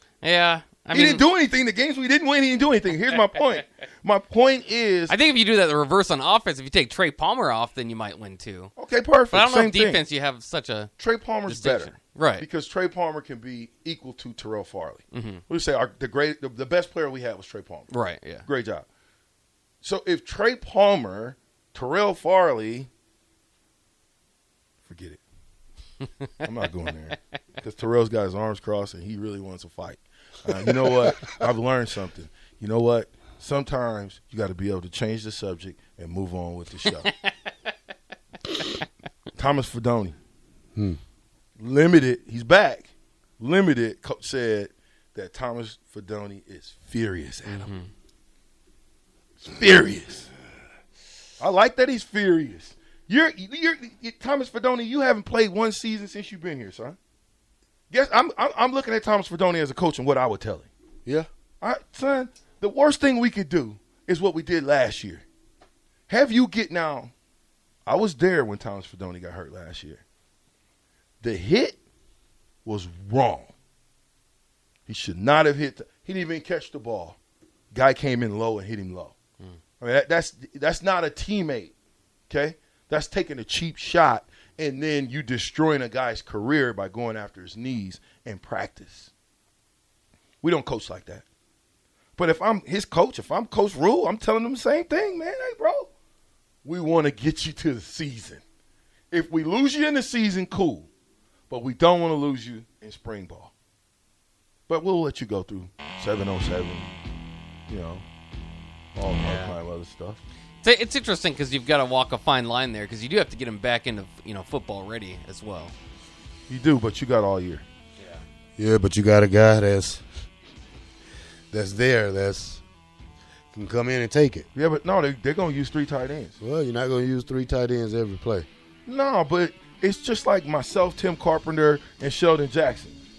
Yeah. I he mean, didn't do anything. The games we didn't win, he didn't do anything. Here's my point. my point is I think if you do that the reverse on offense, if you take Trey Palmer off, then you might win too. okay, perfect. But I don't know Same if thing. defense you have such a Trey Palmer's distinction. better. Right. Mm-hmm. Because Trey Palmer can be equal to Terrell Farley. We say our, the great, the, the best player we had was Trey Palmer. right. Yeah. Great job. So if Trey Palmer, Terrell Farley, forget it. I'm not going there because Terrell's got his arms crossed and he really wants to fight. Uh, you know what? I've learned something. You know what? Sometimes you got to be able to change the subject and move on with the show. Thomas Fedoni, limited. He's back. Limited co- said that Thomas Fedoni is furious at him furious. I like that he's furious. You're, you're, you- Thomas Fedoni. You haven't played one season since you've been here, son. Guess I'm, I'm, I'm looking at Thomas Fedoni as a coach and what I would tell him. Yeah. I, son, the worst thing we could do is what we did last year. Have you get now? I was there when Thomas Fedoni got hurt last year. The hit was wrong. He should not have hit. The, he didn't even catch the ball. Guy came in low and hit him low. I mean, that, that's that's not a teammate. Okay, that's taking a cheap shot and then you destroying a guy's career by going after his knees in practice. We don't coach like that. But if I'm his coach, if I'm Coach Rule, I'm telling him the same thing, man. Hey, bro, we want to get you to the season. If we lose you in the season, cool. But we don't want to lose you in spring ball. But we'll let you go oh through 707, you know, all that kind of other stuff. It's, it's interesting because you've got to walk a fine line there because you do have to get him back into you know football ready as well. You do, but you got all year. Yeah, but you got a guy that's that's there that's can come in and take it. Yeah, but no, they, they're going to use three tight ends. Well, you're not going to use three tight ends every play. No, but it's just like myself, Tim Carpenter, and Sheldon Jackson.